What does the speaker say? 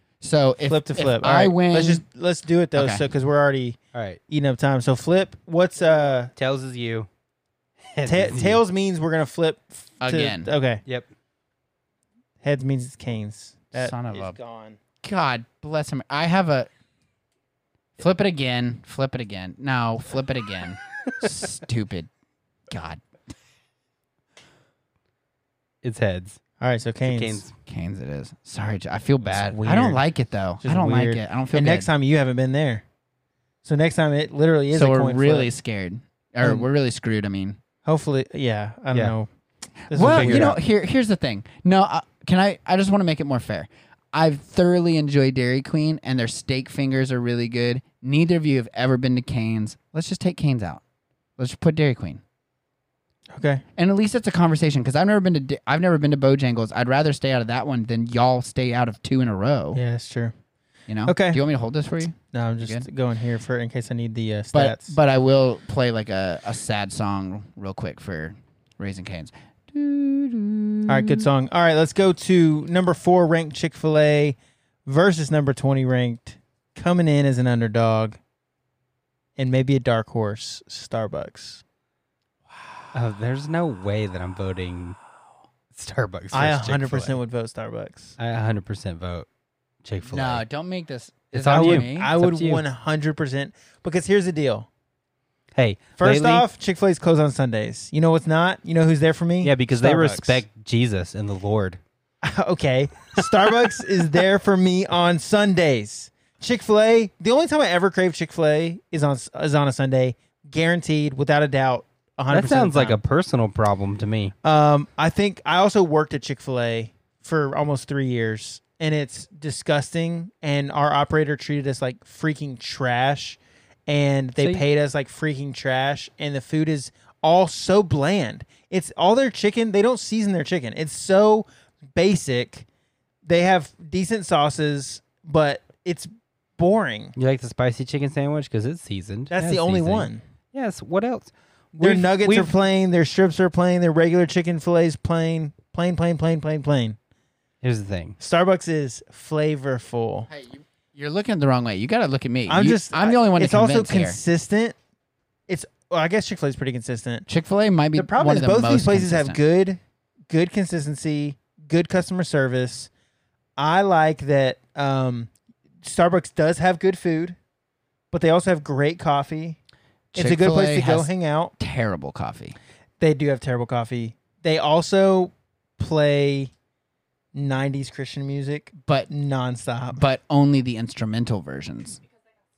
So if, flip to if flip. All I right. win. Let's just let's do it though, Okay. so because we're already All right. eating up time. So flip. What's uh Tails is you. Heads ta- is you. tails means we're gonna flip f- to- Again. okay. Yep. Heads means it's Canes. That Son of is a- gone. God bless him. I have a flip it again. Flip it again. No, flip it again. Stupid. God. It's heads. All right, so Canes. Canes. Canes it is. Sorry, Jo- I feel bad. I weird. don't like it though. Just I don't weird. like it. I don't feel And good. next time you haven't been there, so next time it literally is. so a we're coin really flip. scared, or Um, we're really screwed. I mean, Hopefully, yeah. I don't Yeah. know. This is well, weird. you know, here here's the thing. No, I, can I? I just want to make it more fair. I've thoroughly enjoyed Dairy Queen, and their steak fingers are really good. Neither of you have ever been to Canes. Let's just take Canes out. Let's just put Dairy Queen, Okay. and at least it's a conversation because I've never been to Da- I've never been to Bojangles. I'd rather stay out of that one than y'all stay out of two in a row. Yeah, that's true. You know? Okay. Do you want me to hold this for you? No, I'm You just going here for in case I need the uh, stats. But but I will play like a, a sad song real quick for Raising Canes. All right, good song. All right, let's go to number four ranked Chick fil A versus number 20 ranked, coming in as an underdog and maybe a dark horse, Starbucks. Oh, there's no way that I'm voting Starbucks. I versus 100% Chick-fil-A. would vote Starbucks. I 100% vote Chick Fil No, A. don't make this. It's Is that on what you. mean? I It's up would to you. 100% because here's the deal. Hey, First lately- off, Chick fil A's closed on Sundays. You know what's not? You know who's there for me? yeah, because they Starbucks. respect Jesus and the Lord. okay. Starbucks is there for me on Sundays. Chick Fil A. The only time I ever crave Chick Fil A is on is on a Sunday, guaranteed, without a doubt. 100% That sounds like a a. personal problem to me. Um, I think I also worked at Chick Fil A for almost three years, and it's disgusting. And our operator treated us like freaking trash, and they So you- paid us like freaking trash. And the food is all so bland. It's all their chicken. They don't season their chicken. It's so basic. They have decent sauces, but it's boring. You like the spicy chicken sandwich because it's seasoned. That's It the has only seasoning. one. Yes. What else? Their We've- nuggets are we've- plain. Their strips are plain. Their regular chicken fillets plain. Plain, plain, plain, plain, plain. Here's the thing. Starbucks is flavorful. Hey, you, you're looking the wrong way. You got to look at me. I'm You- just I'm the only one to It's also convince here. consistent. It's well, I guess Chick Fil A is pretty consistent. Chick Fil A might be The problem one is of the both these most places have consistent. good, good consistency, good customer service. I like that um, Starbucks does have good food, but they also have great coffee. it's a good place Chick-fil-A to go has hang out. Terrible coffee. They do have terrible coffee. They also play '90s Christian music But nonstop. but only the instrumental versions.